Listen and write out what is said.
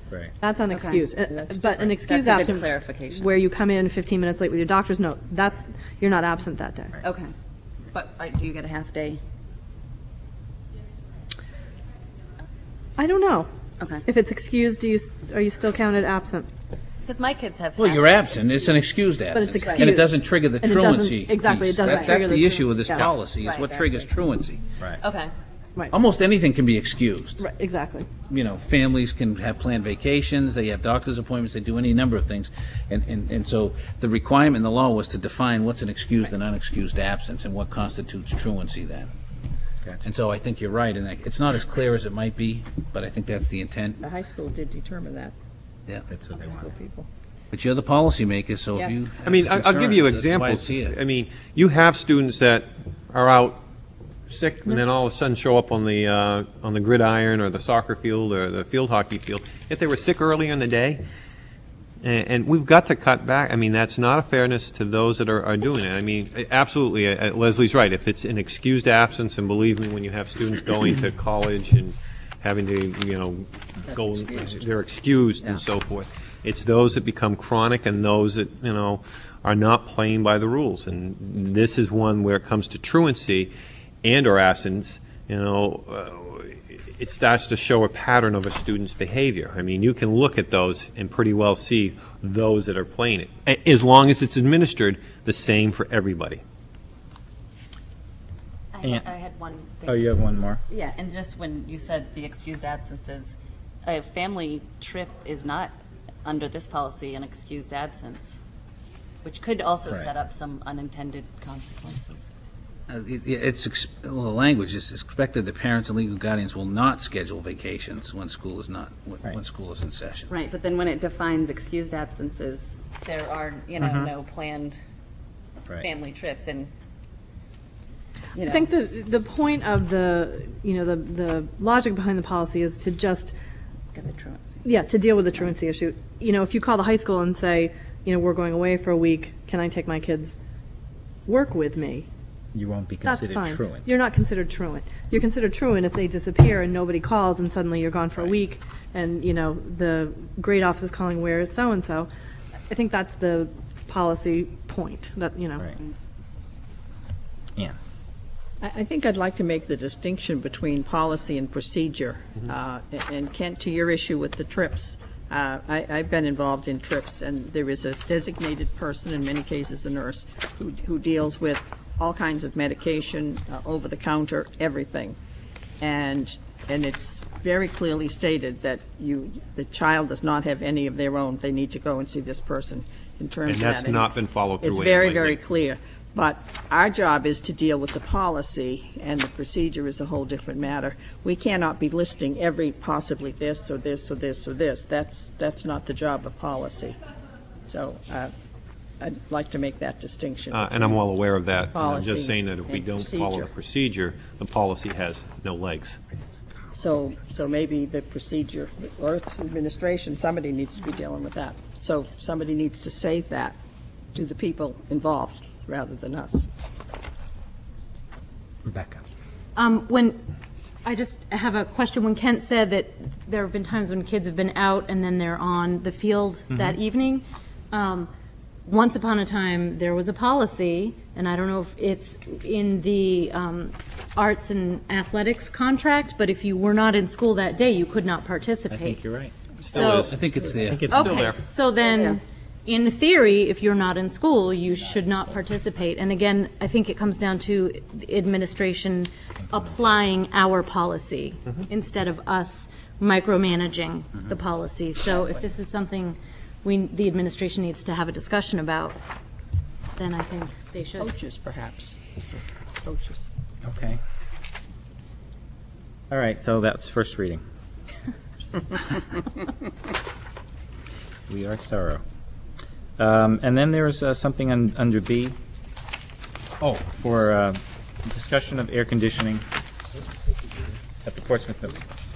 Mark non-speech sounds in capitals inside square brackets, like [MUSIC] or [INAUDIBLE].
Right. That's unexcused, Uh, but an excused That's a good absence. clarification. Where you come in 15 minutes late with your doctor's note, that, you're not absent that day. Okay. But uh, do you get a half day? I don't know. Okay. If it's excused, do you, s- are you still counted absent? Because my kids have. Well, half you're days. absent, it's an excused absence. And excused. it doesn't trigger the And it doesn't- truancy. exactly, it piece. doesn't That's- trigger That's the the issue tru- with this yeah. policy, is Right. what triggers truancy. Okay. Almost anything can be excused. Right, exactly. You know, families can have planned vacations, they have doctor's appointments, they do any number of things. And, and, and so the requirement in the law was to define what's an excused and unexcused absence and what constitutes truancy then. And so I think you're right in that, it's not as clear as it might be, but I think that's the intent. The high school did determine that, Yeah. That's what they want. for people. But you're the policymaker, so if Yes. you. I mean, I- I'll give you examples. I mean, you have students that are out sick and then all of a sudden show up on the, uh, on the gridiron or the soccer field or the field hockey field. If they were sick earlier in the day, and, and we've got to cut back. I mean, that's not a fairness to those that are, are doing it. I mean, a- absolutely, uh, uh, Leslie's right. If it's an excused absence, and believe me, when you have students going to college and having to, you know, go, they're excused and so forth. It's those that become chronic and those that, you know, are not playing by the rules. And this is one where it comes to truancy and/or absence, you know, uh, it starts to show a pattern of a student's behavior. I mean, you can look at those and pretty well see those that are playing it, a- as long as it's administered the same for everybody. I And- had, I had one thing. Oh, you have one more? Yeah, and just when you said the excused absences, a family trip is not under this policy an excused absence, which could also Right. set up some unintended consequences. Uh, it- it- It's, ex- well, the language is expected that parents and legal guardians will not schedule vacations when school is not, when- when Right. school is in session. Right, but then when it defines excused absences, there are, you know, no planned Right. family trips and, you I know. think the, the point of the, you know, the, the logic behind the policy is to just Got the truancy. Yeah, to deal with the truancy issue. You know, if you call the high school and say, you know, we're going away for a week, can I take my kids work with me? You won't be That's considered fine. truant. You're not considered truant. You're considered truant if they disappear and nobody calls and suddenly you're gone for a week and, you know, the grade office is calling, where is so-and-so? I think that's the policy point that, you know. Right. Yeah. I, I think I'd like to make the distinction between policy and procedure. Uh, a- And Kent, to your issue with the trips, uh, I, I've been involved in trips, and there is a designated person, in many cases a nurse, who, who deals with all kinds of medication, uh, over-the-counter, everything. And, and it's very clearly stated that you, the child does not have any of their own, they need to go and see this person in terms And of that. that's not it's- been followed through It's with very, lately. very clear. But our job is to deal with the policy, and the procedure is a whole different matter. We cannot be listing every possibly this, or this, or this, or this. That's, that's not the job of policy. So uh, I'd like to make that distinction. Uh, And I'm well aware of that. and I'm Policy just saying that if we and don't follow the procedure, the policy has no legs. So, so maybe the procedure, or it's administration, somebody needs to be dealing with that. So somebody needs to say that to the people involved, rather than us. Rebecca. Um, when, I just have a question. When Kent said that there have been times when kids have been out and then they're on the field Mm-hmm. that evening, um, once upon a time, there was a policy, and I don't know if it's in the um, arts and athletics contract, but if you were not in school that day, you could not participate. I think you're right. So, I think it's there. It's still okay, there. so then, in theory, if you're not in school, you should not participate. And again, I think it comes down to the administration applying our policy Mm-hmm. instead of us micromanaging the policy. So if this is something we, the administration needs to have a discussion about, then I think they Oh, should. Coaches, perhaps. Coaches. Okay. All right, so that's [LAUGHS] first reading. We are thorough. Um, And then there is uh, something un- under B. Oh, for uh, discussion of air conditioning at the Portsmouth Middle.